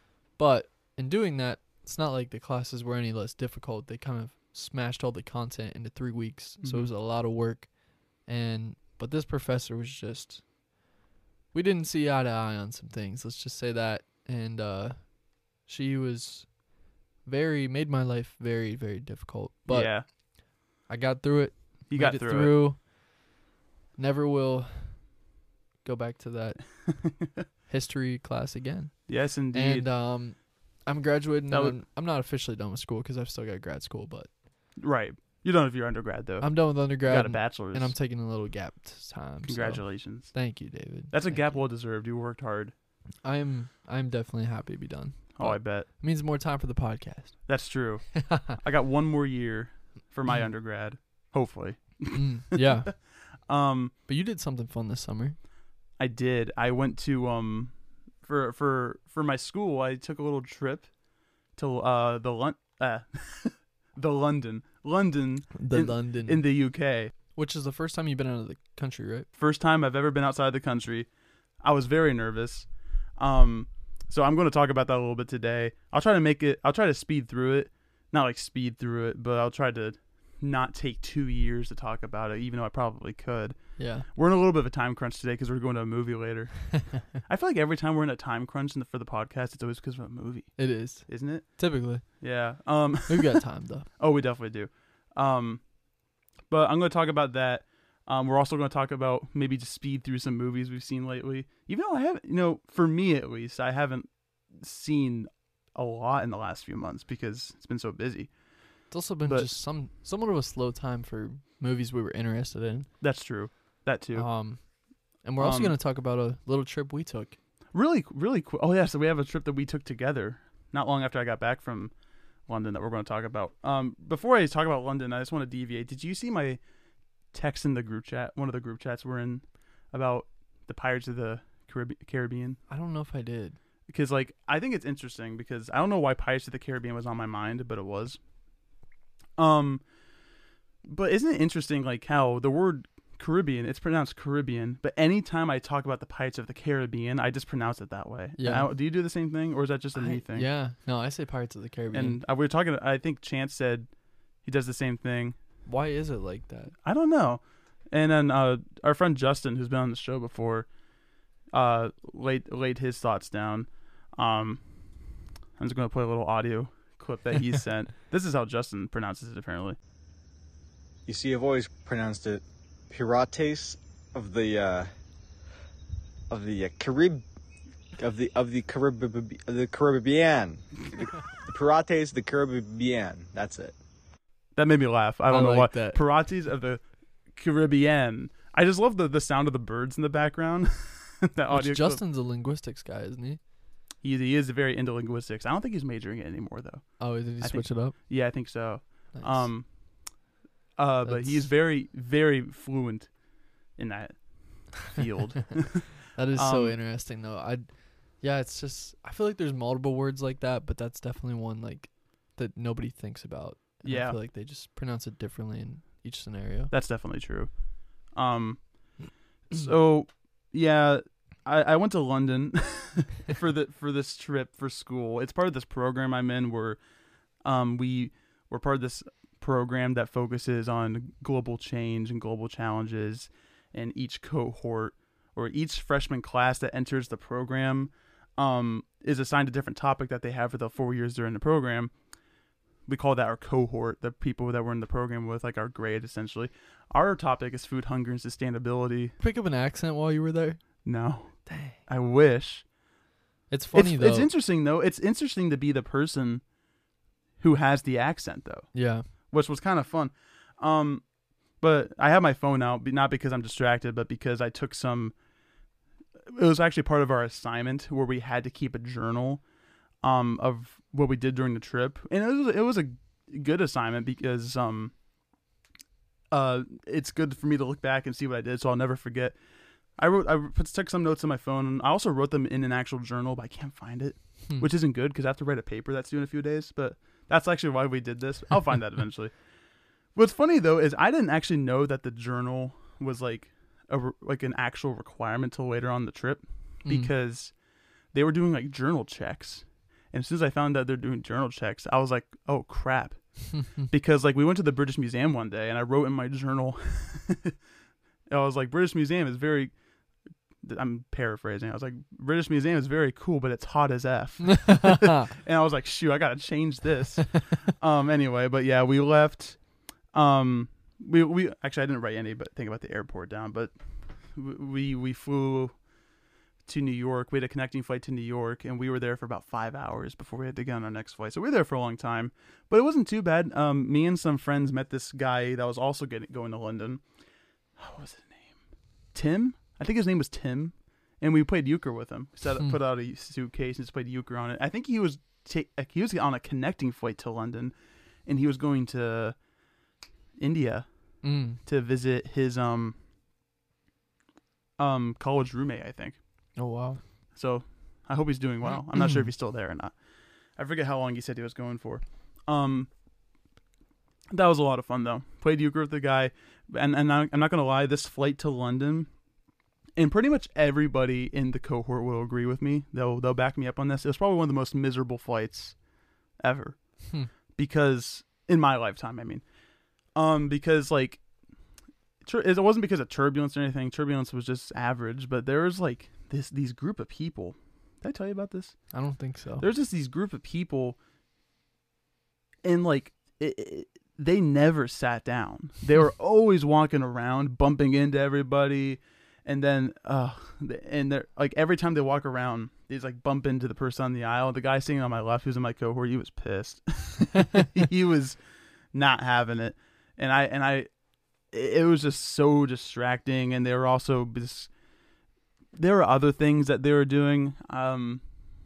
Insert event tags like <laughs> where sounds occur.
But in doing that, it's not like the classes were any less difficult. They kind of smashed all the content into three weeks. So it Mhm. was a lot of work. And, but this professor was just, we didn't see eye to eye on some things. Let's just say that. And, uh, she was very made my life very very difficult but yeah, i got through it you made got it through, never will go back to <laughs> that it. history class again yes, indeed. and um i'm graduating That and would- I'm, I'm not officially done with school because i've still got grad school but right. You don't have your undergrad though. i'm done with you undergrad got a and- bachelor's. and i'm taking a little gap t- time so Congratulations. thank you david That's a Thank gap you. well deserved. You worked hard. i'm i'm definitely happy to be done Oh, I bet. it means more time for the podcast That's true. I got one more year for Mm-hmm. my undergrad, hopefully. Mm, <laughs> yeah Um, but you did something fun this summer I did. I went to um, for for for my school. I took a little trip to uh the Lon- uh, <laughs> the London, London the In- london in the UK. Which is the first time you've been out of the country, right? first time I've ever been outside the country. I was very nervous. Um, so I'm going to talk about that a little bit today. I'll try to make it. I'll try to speed through it, not like speed through it, but I'll try to not take two years to talk about it, even though I probably could. Yeah. We're in a little bit of a time crunch today because we're going to a movie later. I feel like every time we're in a time crunch in the, for the podcast, it's always because of a movie, It is. isn't it? Typically. Yeah. Um. We've got time though. Oh, we definitely do. Um, but I'm going to talk about that. Um, we're also going to talk about maybe just speed through some movies we've seen lately. Even though I haven't, you know, for me at least, I haven't seen a lot in the last few months because it's been so busy. It's also been But- just some somewhat of a slow time for movies we were interested in. That's true. That too. Um and we're also Um, gonna talk about a little trip we took. really, really cool. Oh yeah, so we have a trip that we took together not long after I got back from London that we're going to talk about. Um, before I talk about London, I just want to deviate. Did you see my text in the group chat? One of the group chats we're in about the Pirates of the Carib- Caribbean I don't know if I did. because like I think it's interesting because I don't know why Pirates of the Caribbean was on my mind, but it was. Um, but isn't it interesting like how the word Caribbean. It's pronounced Caribbean, but anytime I talk about the Pirates of the Caribbean, I just pronounce it that way. Yeah. Now, do you do the same thing, or is that just a me I- thing? Yeah. No, I say Pirates of the Caribbean. And uh, we were talking. I think Chance said he does the same thing. Why is it like that? I don't know. And then uh, our friend Justin, who's been on the show before, uh, laid laid his thoughts down. Um, I'm just gonna play a little audio clip that <laughs> he sent. This is how Justin pronounces it, apparently. You see, I've always pronounced it pirates of the uh, of the uh, Carib of the of the Carib of the Caribbean. The pirates of the Caribbean. That's it. That made me laugh. I don't know like why. that. Pirates of the Caribbean. I just love the the sound of the birds in the background. <laughs> that audio. Which clip. Justin's a linguistics guy, isn't he? He, he is very into linguistics. I don't think he's majoring in it anymore though. Oh, did he I think- switch it up? Yeah, I think so. Nice. Um, uh, but he's That's- very, very fluent in that <laughs> field. that is so um, interesting, though. I, yeah, it's just I feel like there's multiple words like that, but that's definitely one like that nobody thinks about. And I Yeah. feel like they just pronounce it differently in each scenario. That's definitely true. Um, so yeah, I, I went to London <laughs> for the for this trip for school. It's part of this program I'm in where, um, we we're part of this program that focuses on global change and global challenges, and each cohort or each freshman class that enters the program, um, is assigned a different topic that they have for the four years they're in the program. We call that our cohort, the people that we're in the program with, like our grade essentially. Our topic is food, hunger, and sustainability. Pick up an accent while you were there. No, Dang, I wish. it's funny it's, though. it's interesting though. It's interesting to be the person who has the accent though, yeah, which was kind of fun. Um, but I have my phone out, be- not because I'm distracted, but because I took some. It was actually part of our assignment where we had to keep a journal, um, of what we did during the trip, and it was it was a good assignment because um, uh, it's good for me to look back and see what I did, so I'll never forget. I wrote, I put, took some notes on my phone. And I also wrote them in an actual journal, but I can't find it, Hmm. <laughs> which isn't good because I have to write a paper that's due in a few days. But that's actually why we did this. I'll find that eventually. What's funny though is I didn't actually know that the journal was like a re- like an actual requirement till later on the trip Mm. because they were doing like journal checks. And as soon as I found out they're doing journal checks, I was like, oh crap. because like we went to the British Museum one day and I wrote in my journal, <laughs> I was like, British Museum is very, I'm paraphrasing. I was like, British Museum is very cool, but it's hot as F. <laughs> and I was like, shoot, I gotta change this. um, anyway, but yeah, we left. Um, we we actually I didn't write any, but think about the airport down. But w- we we flew to New York. We had a connecting flight to New York, and we were there for about five hours before we had to get on our next flight. So we were there for a long time, but it wasn't too bad. Um, me and some friends met this guy that was also getting going to London. What was his name? Tim. I think his name was Tim. And we played euchre with him. Set up, Hmm. put out a suitcase and just played euchre on it. I think he was ta- like, he was on a connecting flight to London, and he was going to India <laughs> Mm. to visit his um um college roommate, I think. Oh wow. So I hope he's doing well. I'm not sure if he's still there or not. I forget how long he said he was going for. Um, that was a lot of fun though. Played euchre with the guy, and and I, I'm not gonna lie, this flight to London, and pretty much everybody in the cohort will agree with me. They'll they'll back me up on this. It was probably one of the most miserable flights ever, Hmm. because in my lifetime, I mean, um, because like. tur- It wasn't because of turbulence or anything. Turbulence was just average, but there was like this these group of people. Did I tell you about this? I don't think so. There's just these group of people, and like it, it, they never sat down. They were always walking around, bumping into everybody, and then uh, th- and they're like every time they walk around, they just like bump into the person on the aisle. The guy sitting on my left, who's in my cohort, he was pissed. <laughs> he was not having it, and I and I, it it was just so distracting. And they were also just there were other things that they were doing. Um,